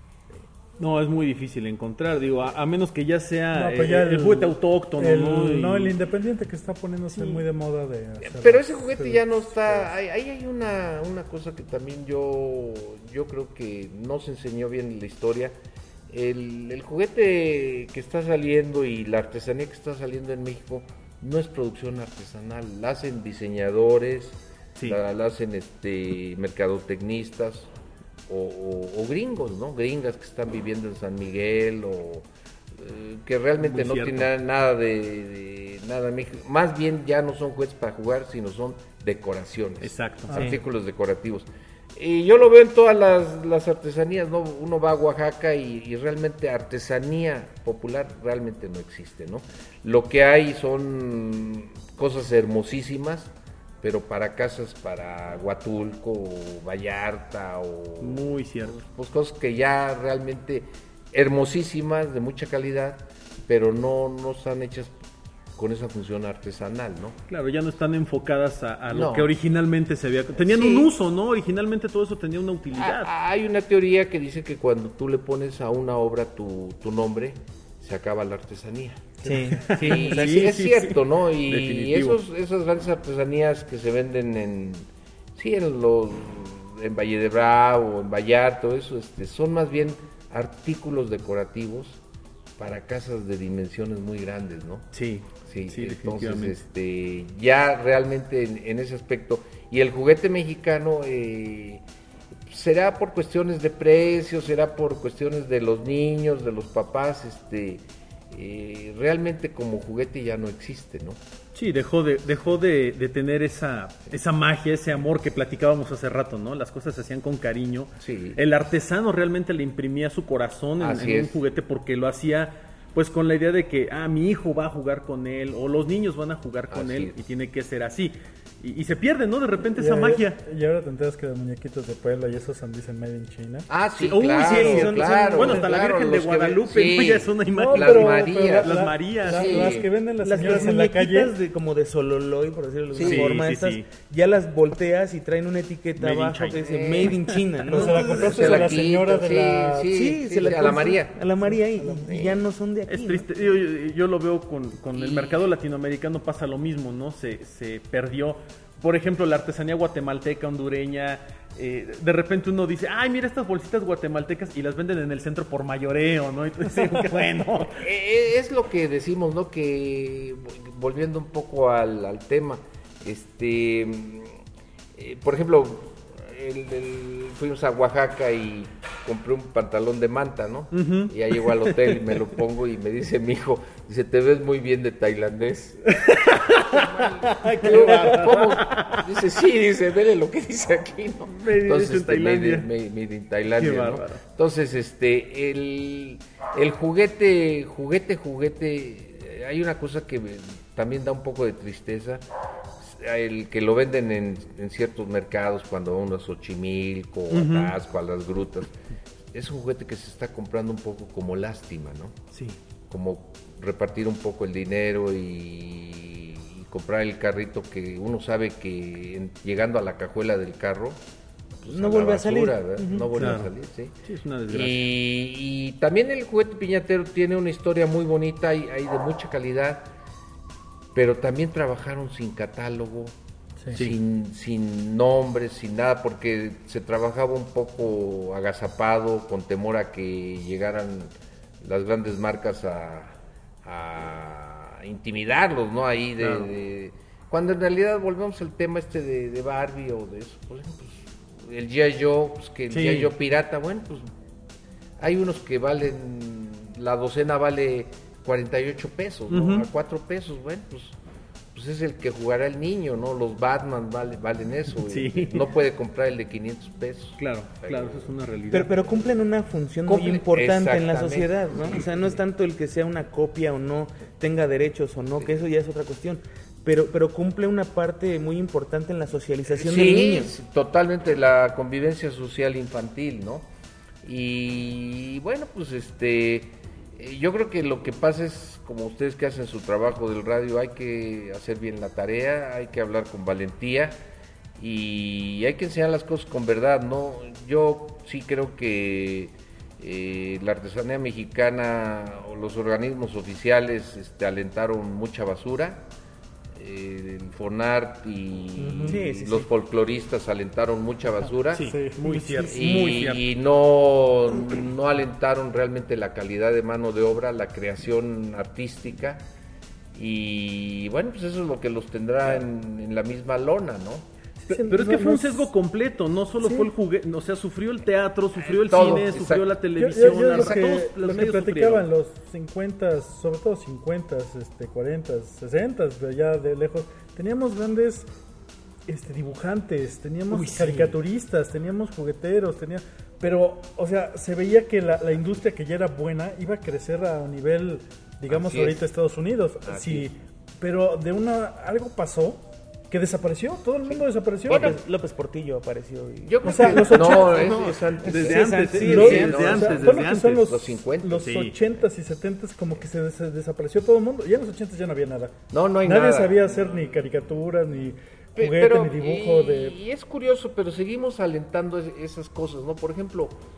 No, es muy difícil encontrar, digo, a, a menos que ya sea No, pues eh, ya el, juguete autóctono, el- ¿no? Y- no, el independiente que está poniéndose muy de moda de hacer Pero ese juguete ya no está. Ahí ahí hay una, una cosa que también yo, yo creo que no se enseñó bien en la historia. El, el juguete que está saliendo y la artesanía que está saliendo en México no es producción artesanal. La hacen diseñadores, Sí. la, la hacen este, mercadotecnistas o, o- o gringos, ¿no? Gringas que están viviendo en San Miguel o eh, que realmente Muy no cierto. tienen nada de, de nada en México. Más bien ya no son juguetes para jugar, sino son decoraciones. Exacto. Sí. Artículos decorativos. Y yo lo veo en todas las, las artesanías, ¿no? Uno va a Oaxaca y, y realmente artesanía popular realmente no existe, ¿no? Lo que hay son cosas hermosísimas, pero para casas para Huatulco o Vallarta o Muy cierto. pues cosas que ya realmente hermosísimas, de mucha calidad, pero no, no están hechas con esa función artesanal, ¿no? Claro, ya no están enfocadas a, a lo No. que originalmente se había... Tenían Sí. un uso, ¿no? Originalmente todo eso tenía una utilidad. Ah, Hay una teoría que dice que cuando tú le pones a una obra tu, tu nombre, se acaba la artesanía. Sí, sí, Y sea, sí, es sí, cierto, sí. ¿no? Y Definitivo. esos, esas grandes artesanías que se venden en, sí, en los, en Valle de Bravo, en Vallarta, todo eso, este, son más bien artículos decorativos para casas de dimensiones muy grandes, ¿no? Sí, Sí, sí, entonces este, ya realmente en, en ese aspecto. Y el juguete mexicano eh, será por cuestiones de precio, será por cuestiones de los niños, de los papás, este, eh, realmente como juguete ya no existe, ¿no? Sí, dejó de, dejó de, de tener esa, esa magia, ese amor que platicábamos hace rato, ¿no? Las cosas se hacían con cariño. Sí. El artesano realmente le imprimía su corazón en, un juguete porque lo hacía pues con la idea de que, ah, mi hijo va a jugar con él o los niños van a jugar con Así él es. y tiene que ser así. Y, y se pierde, ¿no? De repente Y esa ahora- magia. Y ahora te enteras que los muñequitos de Puebla y esos son, dicen Made in China. Ah, sí, Uy, claro, sí, son- son- bueno, hasta la Virgen de que ven- Guadalupe, sí. ¿no? Ya es una imagen. No, Las Marías. pero Las la- Marías, la- sí. Las que venden las, Las, señoras en la calle. muñequitas de, como de Sololoy, por decirlo de alguna Sí, forma, sí, estas, sí. ya las volteas y traen una etiqueta Made abajo que dice Eh. Made in China, ¿no? Pero se la compraste Se a la señora de sí, la... sí. Sí, sí, se la a la María. A la María y, ya no son de aquí. Es ¿no? triste. Yo, lo veo con, con el mercado latinoamericano pasa lo mismo, ¿no? Se, se perdió. Por ejemplo, la artesanía guatemalteca, hondureña. eh, de repente uno dice, ay, mira estas bolsitas guatemaltecas y las venden en el centro por mayoreo, ¿no? Y tú dices, bueno. Eh, Es lo que decimos, ¿no? Que volviendo un poco al, tema, este, eh, por ejemplo, el- el- fuimos a Oaxaca y compré un pantalón de manta, ¿no? Y ya llego al hotel y me lo pongo y me dice mi hijo, dice, te ves muy bien de tailandés. Yo, ¿cómo? Dice, sí, dice, vele lo que dice aquí, ¿no? Made in Entonces, este, made, Tailandia. in- made- made in Tailandia, ¿no? Entonces, este, el, el juguete, juguete, juguete, eh, hay una cosa que me- también da un poco de tristeza, el que lo venden en, en ciertos mercados, cuando uno a Xochimilco, a Atasco, a las grutas, es un juguete que se está comprando un poco como lástima, ¿no? Sí. como repartir un poco el dinero y, y comprar el carrito que uno sabe que en- llegando a la cajuela del carro pues, No la vuelve a salir. ¿verdad? no vuelve Claro. a salir sí. Sí, es una desgracia. Y, y también el juguete piñatero tiene una historia muy bonita y hay de mucha calidad pero también trabajaron sin catálogo Sí. sin, sin nombres, sin nada, porque se trabajaba un poco agazapado, con temor a que llegaran las grandes marcas a, a intimidarlos, ¿no? Ahí de, Claro. de- Cuando en realidad volvemos al tema este de, de Barbie o de eso, por ejemplo, pues, el G.I. Joe, pues que el Sí. G.I. Joe pirata, bueno, pues hay unos que valen, la docena vale 48 pesos, ¿no? A 4 pesos, bueno, pues, pues es el que jugará el niño, ¿no? Los Batman vale- valen eso. y Sí. No puede comprar el de 500 pesos. Claro, claro, eso es una realidad. Pero, pero cumplen una función muy importante en la sociedad, ¿no? O sea, no es tanto el que sea una copia o no, tenga derechos o no, que eso ya es otra cuestión. Pero, pero cumple una parte muy importante en la socialización del niño. sí, totalmente la convivencia social infantil, ¿no? Y bueno, pues este, eh, yo creo que lo que pasa es, como ustedes que hacen su trabajo del radio, hay que hacer bien la tarea, hay que hablar con valentía y hay que enseñar las cosas con verdad, ¿no? Yo sí creo que eh, la artesanía mexicana o los organismos oficiales este, alentaron mucha basura. Eh, y Sí, sí, los sí. folcloristas alentaron mucha basura Sí, Sí. muy cierto, y, muy cierto. y no, no alentaron realmente la calidad de mano de obra, la creación artística y bueno, pues eso es lo que los tendrá en, en la misma lona, ¿no? Pe- Pero es que no- fue un sesgo completo, no solo Sí. fue el juguete, o sea, sufrió el teatro, sufrió el Todo, cine, exacto. sufrió la Yo, televisión, yo- yo la- lo todos que, los lo que medios platicaban sufrieron. los 50, sobre todo 50, este, 40, 60, de allá de lejos, teníamos grandes este, dibujantes, teníamos Uy, sí. caricaturistas, teníamos jugueteros, tenía, pero, o sea, se veía que la, la industria que ya era buena iba a crecer a nivel, digamos, Así ahorita es. Estados Unidos. Así sí, es. pero de una, algo pasó que desapareció, todo el mundo desapareció. López, López Portillo apareció. y- Yo creo O sea, que los no, 80, es, no, es antes. Desde Sí, antes, sí, sí, desde sí, desde no, o sea, antes, desde antes. los, Los 50, los sí. 80s y 70s como que se des- desapareció todo el mundo. Ya en los 80s ya no había nada. No, no hay Nadie nada. sabía hacer ni caricaturas, ni juguete, pero- ni dibujo y, de... y es curioso, pero seguimos alentando es- esas cosas, ¿no? Por ejemplo,